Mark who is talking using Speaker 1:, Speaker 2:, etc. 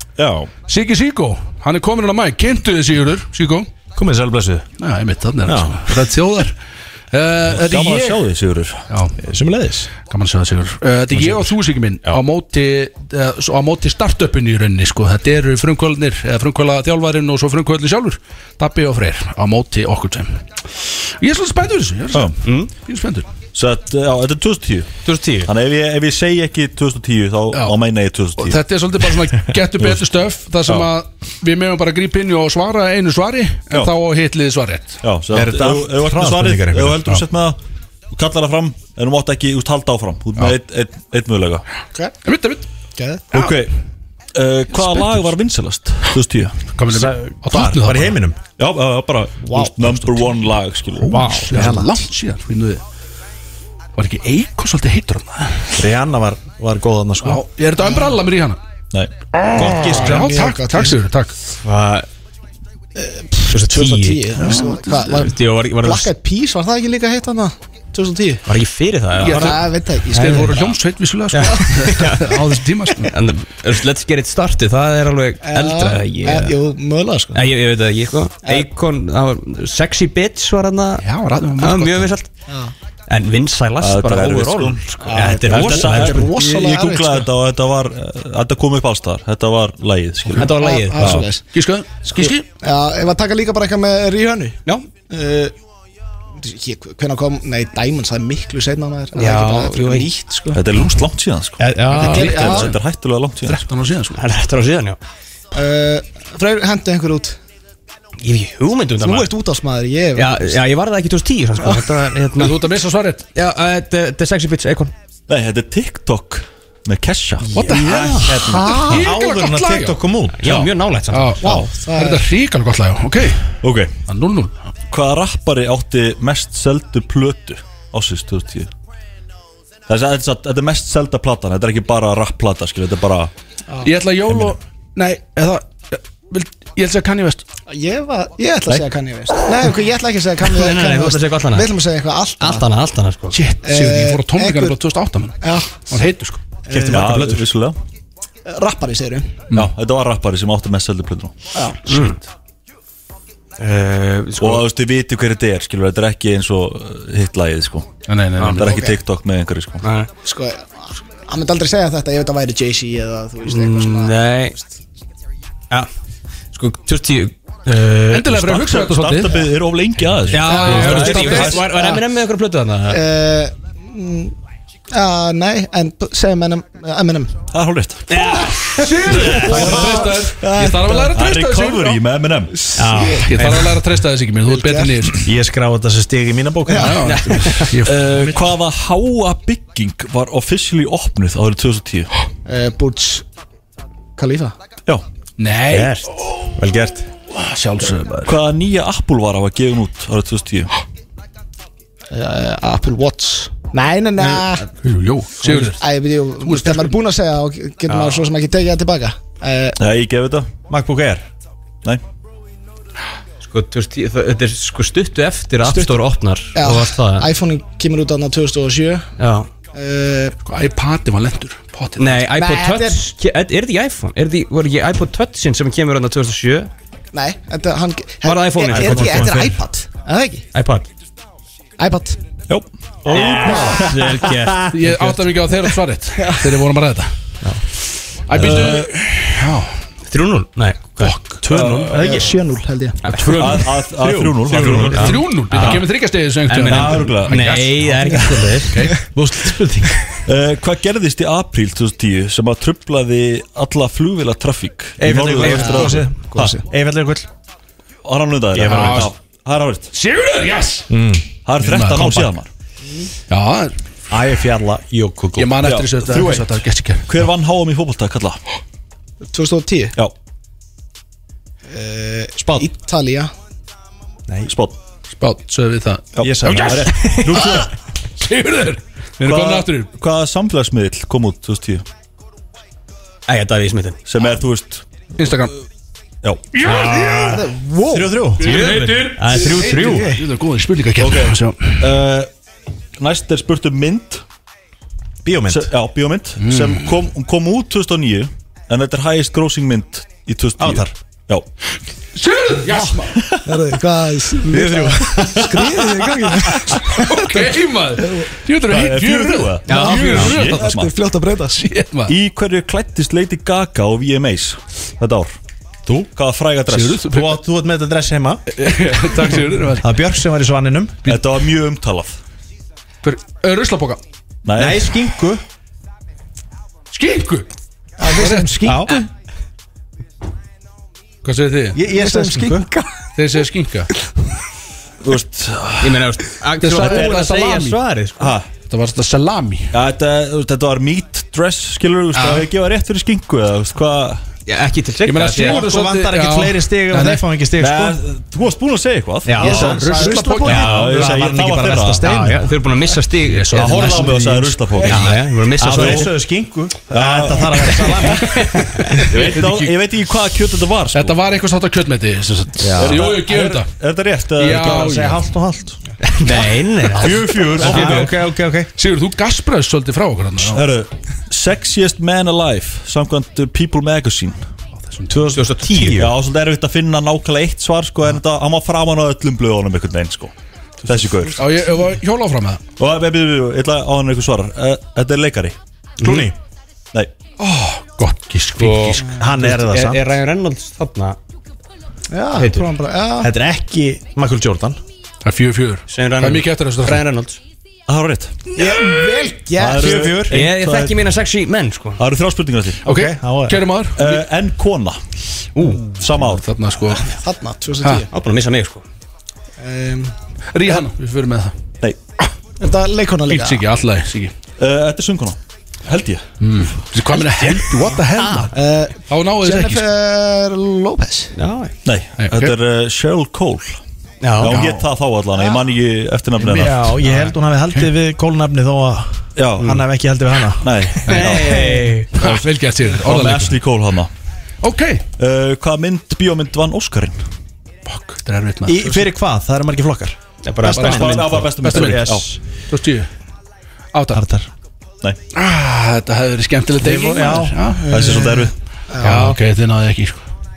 Speaker 1: Er er
Speaker 2: Komið sæl blessuð.
Speaker 1: Já, ég mitt þannig er það þjóðar. Uh, þetta er
Speaker 2: Gaman að
Speaker 1: ég.
Speaker 2: sjá þig, Sigurður.
Speaker 1: Já,
Speaker 2: Sumulegis
Speaker 1: Gaman að segja það sigur uh, Þetta er ég og þú sigur minn á móti, uh, á móti startupinu í rauninni sko. Þetta eru frumkvöldnir eða frumkvölda þjálfarinn og svo frumkvöldin sjálfur Dabbi og Freyr á móti okkur tveim. Ég er svolítið spenntur þessu Ég er
Speaker 2: Já.
Speaker 1: mm. fín spenntur
Speaker 2: Svo að, já, þetta er 2010
Speaker 3: 2010
Speaker 2: Þannig ef ég, ef ég segi ekki 2010 þá,
Speaker 1: Já.
Speaker 2: þá meina ég
Speaker 1: Og
Speaker 2: 2010
Speaker 1: þetta er svolítið bara svona getur betur stöf Það sem
Speaker 2: Já.
Speaker 1: að við meðum bara grípa inn í og svara einu svari En
Speaker 2: Já.
Speaker 1: þá á hitliði svar rétt.
Speaker 2: Já, svo
Speaker 4: Er
Speaker 2: að
Speaker 4: þetta
Speaker 2: ef ef þú ert með svarið
Speaker 4: hraðspurningar
Speaker 2: Ef þú
Speaker 4: einhverjar?
Speaker 2: heldur að setja með það Þú kallar það fram En þú mátt ekki, þú mátt halda áfram. Þú ert með einn ein, ein mögulega
Speaker 1: Ég veit, ég veit
Speaker 2: Ok. Uh, Hvaða lag var vinsalast 2010?
Speaker 1: Hvað minnum við? Á
Speaker 4: Bara,
Speaker 1: tóknu
Speaker 4: bara í heiminum?
Speaker 2: Já, já, já, bara wow. Number one lag, skilur
Speaker 1: Vá, það er langt síðan finnu við Var ekki Eiko svolítið heitur hann?
Speaker 4: Rihanna var, var góð hann
Speaker 1: Já,
Speaker 4: sko
Speaker 1: er þetta umbralla mér í hana?
Speaker 2: Nei.
Speaker 4: Gott gisk
Speaker 1: Já,
Speaker 5: mjög
Speaker 1: takk,
Speaker 5: gott
Speaker 1: takk. Sigur, takk
Speaker 5: 2010 Hvað, var-
Speaker 3: Því var, var,
Speaker 5: Black Eyed Peas, var það ekki líka heitt hann 2010?
Speaker 3: var ekki fyrir það
Speaker 1: Ég-
Speaker 3: já.
Speaker 5: Bara, ég veit það ekki
Speaker 1: Þeir voru hljómsveit vissulega sko. Á þessum tíma sko.
Speaker 3: En uh, Let's Get It Started, það er alveg eldra
Speaker 5: Já,
Speaker 3: ég,
Speaker 5: eh, Jú, mögulega sko.
Speaker 3: Nei, ég, ég veit það ekki, sko. Akon, það var Sexy Bitch var hann
Speaker 1: Já, var það-
Speaker 3: Það var mjög vinsalt En vinsælast bara
Speaker 2: er
Speaker 3: overall.
Speaker 2: sko.
Speaker 3: sko. Þetta er
Speaker 2: Þetta-
Speaker 3: rosalega
Speaker 5: er
Speaker 2: Ég,
Speaker 5: rosalega
Speaker 2: ég googlaði
Speaker 5: erfitt,
Speaker 2: þetta og þetta var uh, Þetta kom upp alls þar Þetta var lagið, skilur
Speaker 3: Þetta var
Speaker 5: svoleiðis.
Speaker 1: Gíska, gíski
Speaker 5: Já, ef að taka líka bara eitthvað með Rihannu
Speaker 3: Já,
Speaker 5: uh, Hvenær kom, nei, Diamonds, það er miklu setna maður. Er sko.
Speaker 2: Þetta er lúmst langt síðan sko.
Speaker 5: Þetta er-
Speaker 2: er hættulega langt síðan
Speaker 1: 13 ára síðan sko
Speaker 3: Það er eftir á síðan, já.
Speaker 5: Uh, Freyr, hendu einhver út
Speaker 3: Ég hef hugmynd um það
Speaker 5: Þú
Speaker 3: maður.
Speaker 5: ert útásmaður, ég
Speaker 3: Já, já, ég var það ekki 2010 sann, sko. Þetta er, hérna
Speaker 1: Þú ert að missa svarið.
Speaker 3: Já, uh, þetta þetta er sexy bitch, Eikon.
Speaker 2: Nei, þetta er TikTok með Kesha.
Speaker 1: What the hell? Ríkala
Speaker 4: Áður en
Speaker 1: gott
Speaker 4: að
Speaker 1: lag
Speaker 4: TikTok kom út.
Speaker 3: Já, mjög nálægt
Speaker 1: Já,
Speaker 3: samt
Speaker 1: já,
Speaker 5: það
Speaker 1: það er þetta ríkala gott lag, já, ok.
Speaker 2: Ok,
Speaker 1: Það er 0-0
Speaker 2: hvaða rappari átti mest seldu plötu ásins 2010? Þetta er, þetta er- þetta er mest selda platan, þetta er ekki bara rapplata, skilur, þetta er bara
Speaker 1: Ég ætla að jól og Nei, eða vil, Ég ætla að segja Kanye West.
Speaker 5: Ég, var, ég ætla að segja Kanye West. Nei, ok, ég ætla ekki að segja Kanye,
Speaker 3: Nei, nei, nei,
Speaker 5: Kanye
Speaker 3: þú ætlar að
Speaker 5: West
Speaker 3: segja eitthvað allt annað.
Speaker 5: Við ætlum að segja eitthvað allt
Speaker 3: Allt annað, allt annað, sko.
Speaker 1: Shit, Sigur, ég fór á tónleikana bara 2008 menn
Speaker 5: Já,
Speaker 1: Hann heitur sko.
Speaker 4: Kefti marga blöður
Speaker 2: vissulega.
Speaker 5: Rappari segir við
Speaker 2: Já, þetta var rappari sem átti mest seldu plötuna
Speaker 3: Uh,
Speaker 2: Og þú veist, þið viti hver þetta er, skilur, þetta er ekki eins og hitlagið, sko.
Speaker 1: Nei, nei, nei,
Speaker 2: Þetta er ekki
Speaker 5: Ok.
Speaker 2: TikTok með einhverju, sko.
Speaker 3: Nei,
Speaker 5: Sko, hann myndi aldrei segja þetta Ég veit að væri Jay-Z eða þú veist eitthvað svona.
Speaker 3: Nei. Já Sko, 2010 uh,
Speaker 1: Endilega fyrir að hugsa þetta svolítið.
Speaker 2: Startupið er of lengi aðeins
Speaker 3: Já,
Speaker 1: já,
Speaker 3: já,
Speaker 1: já,
Speaker 3: já,
Speaker 1: já.
Speaker 3: Var var Eminem með eitthvað plötu þarna?
Speaker 5: Uh, mm, Já, nei, en segjum Eminem Eminem
Speaker 2: Það er rétt
Speaker 1: Ég þarf að læra að
Speaker 2: Það er
Speaker 1: treysta þessu
Speaker 2: recovery með M&M.
Speaker 1: Ég þarf að læra að treysta þessu ekki mér Þú ert betur nýr
Speaker 4: Ég skráði þetta sem stig í mína bók.
Speaker 1: Ég
Speaker 2: uh, Hvaða háa bygging var officially opnuð árið 2010?
Speaker 5: uh, Burj Khalifa.
Speaker 2: Já
Speaker 1: Nei.
Speaker 4: Gert. Vel gert.
Speaker 1: Sjálfsögum
Speaker 2: Hvaða nýja Apple vara var gefin út árið 2010?
Speaker 5: uh, Apple Watch. Nei, nei, nei.
Speaker 1: Jú, jú Sigurður.
Speaker 5: Æ, við, jú, þegar maður er búinn að segja og getur maður svo sem ekki tekið það tilbaka. Uh,
Speaker 2: Nei, ég gef þetta.
Speaker 4: MacBook Air.
Speaker 2: Nei.
Speaker 3: Sko, 2010 það- þetta er sko stuttu eftir að App Store opnar
Speaker 5: Já,
Speaker 3: og allt það.
Speaker 5: iPhone kemur út aðna 2007 uh,
Speaker 3: Já
Speaker 1: Hvað, iPadin var lendur
Speaker 3: Nei, iPod Touch. Er er þetta ekki iPhone? Er þetta var ekki iPod Touchin sem kemur þarna 2007?
Speaker 5: Nei, þetta hann
Speaker 3: Var það iPhone-ið?
Speaker 5: Er
Speaker 3: sem kom
Speaker 5: þetta þetta er
Speaker 4: 2005?
Speaker 5: iPad Er það ekki?
Speaker 3: iPod.
Speaker 5: iPad
Speaker 2: Jó.
Speaker 3: Vel gert.
Speaker 1: Ég áttar mikið á þeirra svarit Þegar við vorum að ræða þetta. Æ, býttu Já
Speaker 3: 3-0? Nei, hvað?
Speaker 4: 2-0
Speaker 5: Er það ekki? 7-0 held ég.
Speaker 2: Að 3-0
Speaker 4: 3-0.
Speaker 1: 3-0 Býttu, kemur
Speaker 2: örgulega
Speaker 3: Nei, það er ekki alltaf
Speaker 4: Búst spurning.
Speaker 2: Uh, Hvað gerðist í apríl 2010 sem að trublaði alla flugvila trafík þér?
Speaker 4: var
Speaker 2: Já, Það er árið
Speaker 1: Sigurður, yes!
Speaker 2: Það er 13 ár síðan maður.
Speaker 1: Já, það er-
Speaker 4: Æfjalla Jókugu
Speaker 1: ég man eftir þessu er
Speaker 2: Hver vann HM í fótbolta, kalla?
Speaker 5: 2010
Speaker 2: Já,
Speaker 5: uh,
Speaker 4: Spátt
Speaker 5: Ítalía.
Speaker 2: Spátt
Speaker 1: Spátt, sögum við það.
Speaker 4: Ég sagði
Speaker 2: Það er rétt.
Speaker 1: Sigurður Við erum komin aftur.
Speaker 2: Hvaða samfélagsmiðl kom út 2010
Speaker 3: Æ, þetta er í smittin
Speaker 2: sem er, þú veist
Speaker 1: Instagram.
Speaker 2: Já,
Speaker 5: Wow.
Speaker 4: 3-3
Speaker 1: Heitir
Speaker 3: Það er 3-3
Speaker 1: góðið spurninga
Speaker 2: Ok.
Speaker 1: okay.
Speaker 2: uh, Næst er spurt um mynd.
Speaker 4: Bíómynd.
Speaker 2: Já, bíómynd. Sem kom, hún kom út 2009 en þetta er highest grossing mynd í 2010
Speaker 4: Avatar.
Speaker 2: Já,
Speaker 1: Sigurður, yes maður
Speaker 5: Herðu, Hvað
Speaker 4: Við þrjú.
Speaker 5: Skriðið í gangi?
Speaker 1: Ok, maður.
Speaker 2: Það
Speaker 1: er
Speaker 2: er fjögur þrjú, eða?
Speaker 1: Já, fjögur þrjú
Speaker 2: Shit,
Speaker 5: Þetta er fljótt að breyta
Speaker 1: Shit, maður.
Speaker 2: Í hverju klættist Lady Gaga og VMAs þetta ár? Þú? Hvaða fræga dress?
Speaker 1: Sigurður,
Speaker 4: Þú átt- þú ert með þetta dress heima.
Speaker 1: Takk Sigurður
Speaker 4: Það var Björk sem var í svaninum
Speaker 2: Þetta var mjög umtalað.
Speaker 1: Ruslaboka
Speaker 4: Nei, skingu
Speaker 1: Skinku
Speaker 5: Við segjum skinka
Speaker 4: Já.
Speaker 1: Hvað segir þið?
Speaker 4: Ég, ég sagði skingu
Speaker 1: Þeir segja skinka?
Speaker 2: Þú veist
Speaker 3: Ég meina, þú veist,
Speaker 1: sagði
Speaker 3: búin að segja
Speaker 1: salami.
Speaker 3: svarið sko.
Speaker 2: ha,
Speaker 1: Það var þetta salami.
Speaker 2: Ja, þetta, veist, þetta var meat dress Skilur þú veist, það hefur gefað rétt fyrir skingu eða þú veist, hvað
Speaker 3: Já, ekki til
Speaker 1: Sigurður
Speaker 4: Svo vantar ekki fleiri stig og þeir fá ekki stig sko.
Speaker 2: Þú varst búin að segja eitthvað.
Speaker 3: Þau eru búin að missa stig.
Speaker 2: Það horfði á mig og sagði ruslapók
Speaker 3: já, þau eru búin að missa
Speaker 4: Það sögðu skingu Þetta þarf að vera salami
Speaker 2: ég, veit, á- ég veit ekki hvaða kjöt þetta var sko.
Speaker 1: Þetta var eitthvað sátt að kjötmeti.
Speaker 2: Er
Speaker 1: Jú,
Speaker 2: þetta- rétt?
Speaker 4: segja halvt og halvt
Speaker 3: Nei, nei
Speaker 2: Fjögur, fjögur.
Speaker 4: Ok, ok, ok
Speaker 1: Sigur, þú gaspraðist svolítið frá okkur
Speaker 2: Herru, sexiest man alive Samkvæmt People Magazine
Speaker 3: 2010
Speaker 2: Já, svolítið erfitt að finna nákvæmlega eitt svar sko, En þetta, hann var framan á öllum blöðunum einhvern veginn sko. Þessi gaur.
Speaker 1: Já, ég ég var hjóla áfram með það.
Speaker 2: Og við byrjum, ég ætla á hann eitthvað svarar. Uh, Þetta er leikari.
Speaker 4: Clooney
Speaker 2: Nei,
Speaker 1: Gott gísk, fínt gísk.
Speaker 4: Hann er það samt.
Speaker 3: er Ryan Reynolds þarna?
Speaker 5: Já,
Speaker 3: Heitur.
Speaker 5: prófum bara Já.
Speaker 4: Þetta er ekki Michael Jordan.
Speaker 1: Það er fjögur fjögur.
Speaker 3: Segjum
Speaker 1: Það er mikið eftir þessu
Speaker 3: Ryan Reynolds
Speaker 2: Það var rétt.
Speaker 5: Ég, vel gert.
Speaker 3: Ég, ég þekki mína sexy menn sko.
Speaker 2: Það eru þrjá spurningar til
Speaker 1: Ok,
Speaker 4: er-
Speaker 1: kæri maður.
Speaker 2: Uh, En kona. Ú, sama ár.
Speaker 1: Þarna sko.
Speaker 5: Þarna, 2010
Speaker 3: Á búin að missa mig sko.
Speaker 5: Um,
Speaker 1: Ríhanna, við fyrir með það.
Speaker 2: Nei,
Speaker 5: Þetta leikona líka?
Speaker 1: Ílt Siggi, allagi Siggi.
Speaker 2: Uh, þetta er sönguna Held ég.
Speaker 1: Þessi hvað minna held, what the hell
Speaker 5: uh,
Speaker 1: Þá náðu þess ekki sko.
Speaker 5: Jennifer Lopez.
Speaker 3: Já,
Speaker 2: Nei, þetta er uh, Cheryl Cole
Speaker 3: já,
Speaker 2: Já, hún get það þá allan Ég man ekki eftirnafni hennar.
Speaker 4: Já, ég held hún hafi haldið við kólnafni þó að
Speaker 2: Já,
Speaker 4: hann hafi ekki haldið við hana.
Speaker 2: Nei
Speaker 1: Vel gert sér,
Speaker 2: Það var með
Speaker 1: orðaleikur
Speaker 2: Ashley Cole hana
Speaker 1: Ok.
Speaker 2: Uh, Hvað mynd, bíómynd vann Óskarinn?
Speaker 1: Fuck, þetta er erfitt
Speaker 4: Í,
Speaker 1: maður
Speaker 4: Fyrir hvað? Það eru margir flokkar.
Speaker 3: Það er bara
Speaker 5: Besta mynd.
Speaker 2: Það var besta
Speaker 1: Besta mynd. Þú stíu Átta
Speaker 4: Artar.
Speaker 2: Nei,
Speaker 1: ah, Þetta hefði verið skemmtilegt
Speaker 4: Já.
Speaker 2: það er svolítið erfið
Speaker 1: Já, ok, þið náðu ekki sko.